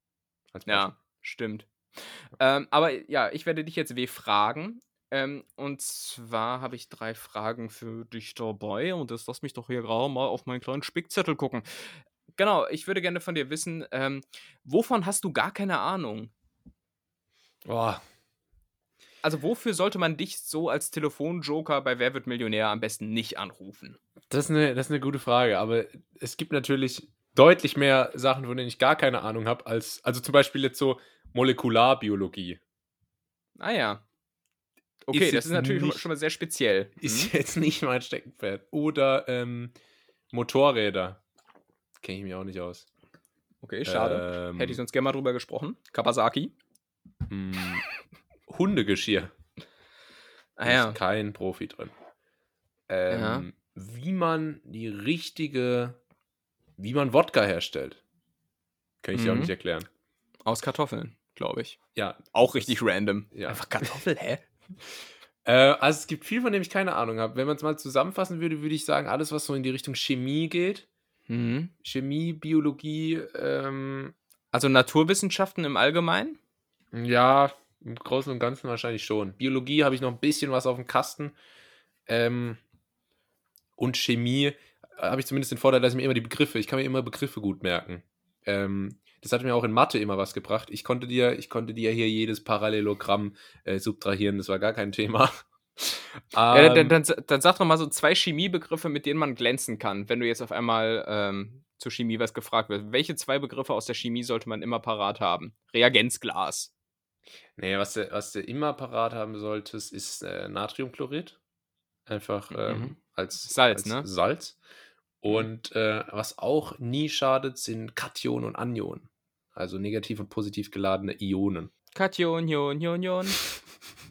Ja, stimmt. Ähm, aber ja, ich werde dich jetzt W fragen. Ähm, und zwar habe ich drei Fragen für dich dabei. Und jetzt lass mich doch hier gerade mal auf meinen kleinen Spickzettel gucken. Genau, ich würde gerne von dir wissen, ähm, wovon hast du gar keine Ahnung? Boah, Also wofür sollte man dich so als Telefonjoker bei Wer wird Millionär am besten nicht anrufen? das ist, eine, das ist eine gute Frage, aber es gibt natürlich deutlich mehr Sachen, von denen ich gar keine Ahnung habe, als, also zum Beispiel jetzt so Molekularbiologie. Ah ja. Okay, Ist das ist natürlich schon mal- nicht- schon mal sehr speziell. Ist Mhm. jetzt nicht mein Steckenpferd. Oder ähm, Motorräder. Kenne ich mich auch nicht aus. Okay, schade. Ähm, Hätte ich sonst gerne mal drüber gesprochen. Kawasaki. mh, Hundegeschirr. Ah Ist ja. kein Profi drin. Ähm, Ja. Wie man die richtige, wie man Wodka herstellt. Kann ich dir auch Mhm. nicht erklären. Aus Kartoffeln, glaube ich. Ja, Auch richtig random. Ja. Einfach Kartoffel, hä? Äh, also es gibt viel, von dem ich keine Ahnung habe. Wenn man es mal zusammenfassen würde, würde ich sagen, alles, was so in die Richtung Chemie geht, Mhm. Chemie, Biologie, ähm, Also Naturwissenschaften im Allgemeinen? ja, im Großen und Ganzen wahrscheinlich schon. Biologie habe ich noch ein bisschen was auf dem Kasten. Ähm, und Chemie äh, habe ich zumindest den Vorteil, dass ich mir immer die Begriffe, ich kann mir immer Begriffe gut merken. Ähm, das hat mir auch in Mathe immer was gebracht. Ich konnte dir, ich konnte dir hier jedes Parallelogramm äh, subtrahieren, das war gar kein Thema. ja, dann, Ähm, dann, dann sag doch mal so zwei Chemiebegriffe, mit denen man glänzen kann, wenn du jetzt auf einmal ähm, zur Chemie was gefragt wird. Welche zwei Begriffe aus der Chemie sollte man immer parat haben? Reagenzglas. Nee, was du, was du immer parat haben solltest, ist äh, Natriumchlorid. Einfach ähm, Mhm. als Salz, als ne? Mhm. Salz. Und äh, was auch nie schadet, sind Kationen und Anionen. Also negativ und positiv geladene Ionen. Kation, Jon, Jon, Jon.